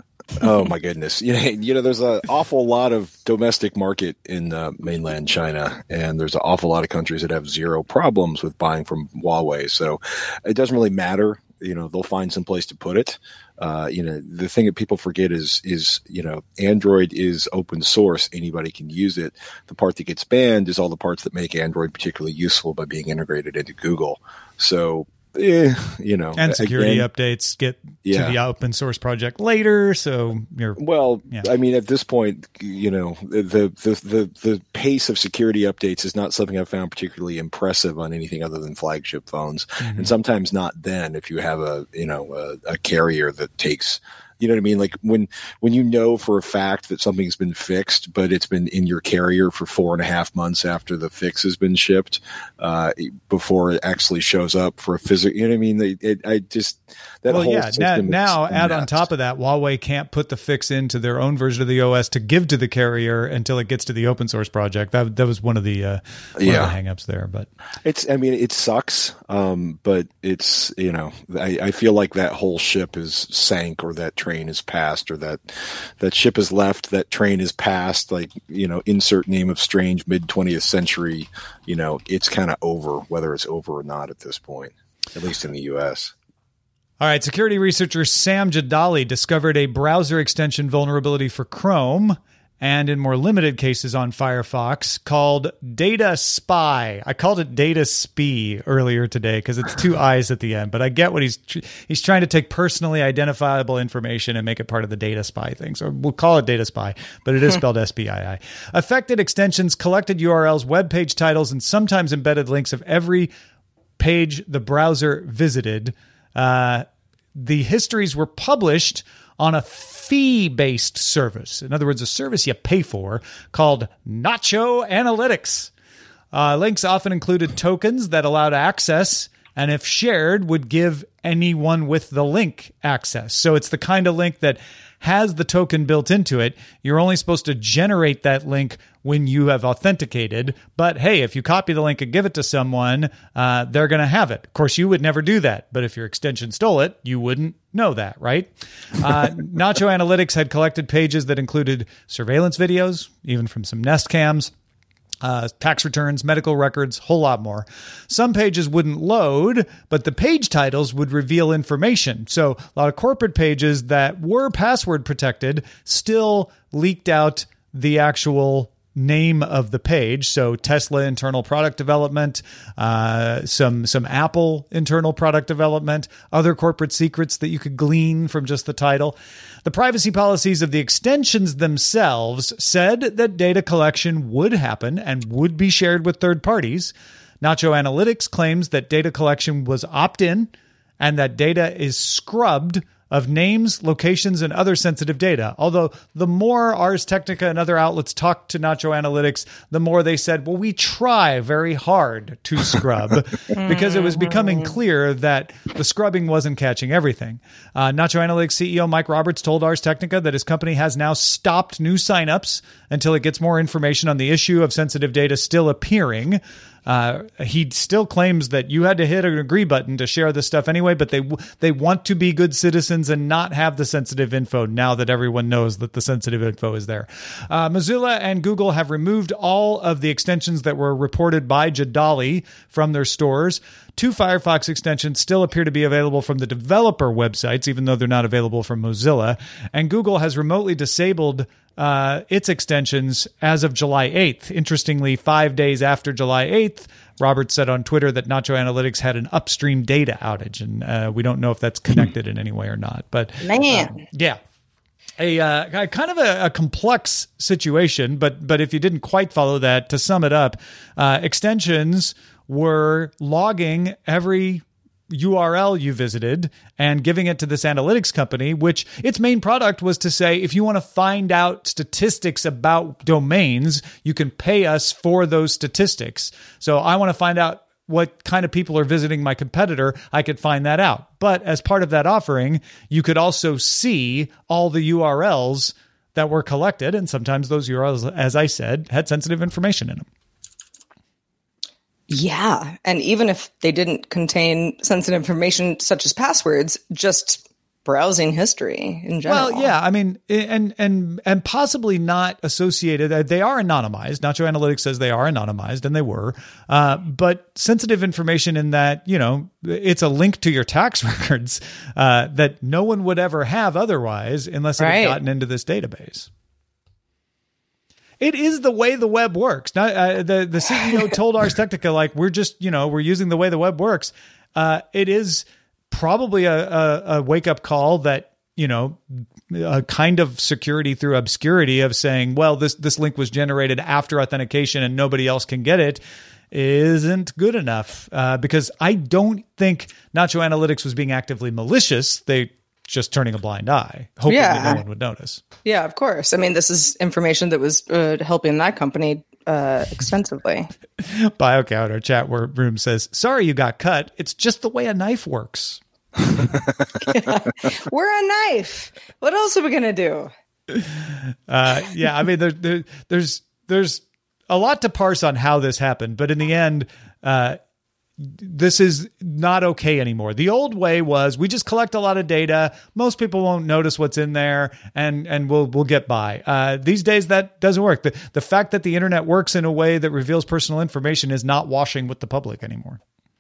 oh my goodness! You know, you know, there's an awful lot of domestic market in uh, mainland China, and there's an awful lot of countries that have zero problems with buying from Huawei. So it doesn't really matter. You know, they'll find some place to put it. Uh, you know, the thing that people forget is is you know, Android is open source; anybody can use it. The part that gets banned is all the parts that make Android particularly useful by being integrated into Google. So eh, you know, and security again, updates get yeah. to the open source project later. So you're well. Yeah. I mean, at this point, you know, the, the the the pace of security updates is not something I've found particularly impressive on anything other than flagship phones, mm-hmm. and sometimes not. Then, if you have a you know a, a carrier that takes you know what I mean? Like when when you know for a fact that something's been fixed, but it's been in your carrier for four and a half months after the fix has been shipped, uh, before it actually shows up for a physical. You know what I mean? It, it, I just that well, whole yeah. Now, now add on top of that, Huawei can't put the fix into their own version of the OS to give to the carrier until it gets to the open source project. That that was one of the uh, one yeah. of the hangups there. But it's I mean it sucks, um, but it's you know I, I feel like that whole ship is sank or that train is passed or that that ship has left, that train is passed. Like you know, insert name of strange mid twentieth century. You know, it's kind of over, whether it's over or not at this point, at least in the U.S. All right, security researcher Sam Jadali discovered a browser extension vulnerability for Chrome and in more limited cases on Firefox called Data Spy. I called it Data Spy earlier today because it's two eyes at the end, but I get what he's tr- he's trying to take personally identifiable information and make it part of the Data Spy thing. So we'll call it Data Spy, but it is spelled S P I I. Affected extensions collected URLs, web page titles, and sometimes embedded links of every page the browser visited. Uh, the histories were published on a fee based service. In other words, a service you pay for called Nacho Analytics. Uh, links often included tokens that allowed access, and if shared, would give anyone with the link access. So it's the kind of link that has the token built into it. You're only supposed to generate that link when you have authenticated. But hey, if you copy the link and give it to someone, uh, they're going to have it. Of course, you would never do that. But if your extension stole it, you wouldn't know that, right? Uh, Nacho Analytics had collected pages that included surveillance videos, even from some Nest cams uh, tax returns, medical records, whole lot more. Some pages wouldn't load, but the page titles would reveal information. So a lot of corporate pages that were password protected still leaked out the actual name of the page. So Tesla internal product development, uh, some some Apple internal product development, other corporate secrets that you could glean from just the title. The privacy policies of the extensions themselves said that data collection would happen and would be shared with third parties. Nacho Analytics claims that data collection was opt in and that data is scrubbed of names, locations, and other sensitive data. Although the more Ars Technica and other outlets talked to Nacho Analytics, the more they said, well, we try very hard to scrub because it was becoming clear that the scrubbing wasn't catching everything. Uh, Nacho Analytics CEO Mike Roberts told Ars Technica that his company has now stopped new signups until it gets more information on the issue of sensitive data still appearing. Uh, he still claims that you had to hit an agree button to share this stuff anyway, but they they want to be good citizens and not have the sensitive info now that everyone knows that the sensitive info is there. Uh, Mozilla and Google have removed all of the extensions that were reported by Jadali from their stores. Two Firefox extensions still appear to be available from the developer websites, even though they're not available from Mozilla. And Google has remotely disabled uh, its extensions as of July 8th. Interestingly, five days after July 8th, Robert said on Twitter that Nacho Analytics had an upstream data outage, and uh, we don't know if that's connected in any way or not. But man, uh, yeah. a, uh, kind of a, a, complex situation, but but if you didn't quite follow that, to sum it up, uh, extensions were logging every URL you visited and giving it to this analytics company, which its main product was to say if you want to find out statistics about domains, you can pay us for those statistics. So I want to find out what kind of people are visiting my competitor, I could find that out. But as part of that offering, you could also see all the URLs that were collected. And sometimes those URLs, as I said, had sensitive information in them. Yeah. And even if they didn't contain sensitive information such as passwords, just browsing history in general. Well, yeah, I mean, and and and possibly not associated. Uh, they are anonymized. Nacho Analytics says they are anonymized, and they were. Uh, but sensitive information in that you know it's a link to your tax records uh, that no one would ever have otherwise unless it right. had gotten into this database. It is the way the web works. Uh, the the CEO told Ars Technica like we're just you know we're using the way the web works. Uh, it is probably a, a, a wake up call that you know a kind of security through obscurity of saying well this this link was generated after authentication and nobody else can get it isn't good enough uh, because I don't think Nacho Analytics was being actively malicious. They just turning a blind eye, hoping yeah. that no one would notice. Yeah, of course. I mean, this is information that was uh, helping that company uh, extensively. BioCount, our chat room says, "Sorry, you got cut. It's just the way a knife works." yeah. We're a knife. What else are we gonna do? Uh, yeah, I mean, there, there, there's there's a lot to parse on how this happened, but in the end, uh, this is not okay anymore. The old way was we just collect a lot of data. Most people won't notice what's in there, and and we'll we'll get by. Uh, these days, that doesn't work. The the fact that the internet works in a way that reveals personal information is not washing with the public anymore.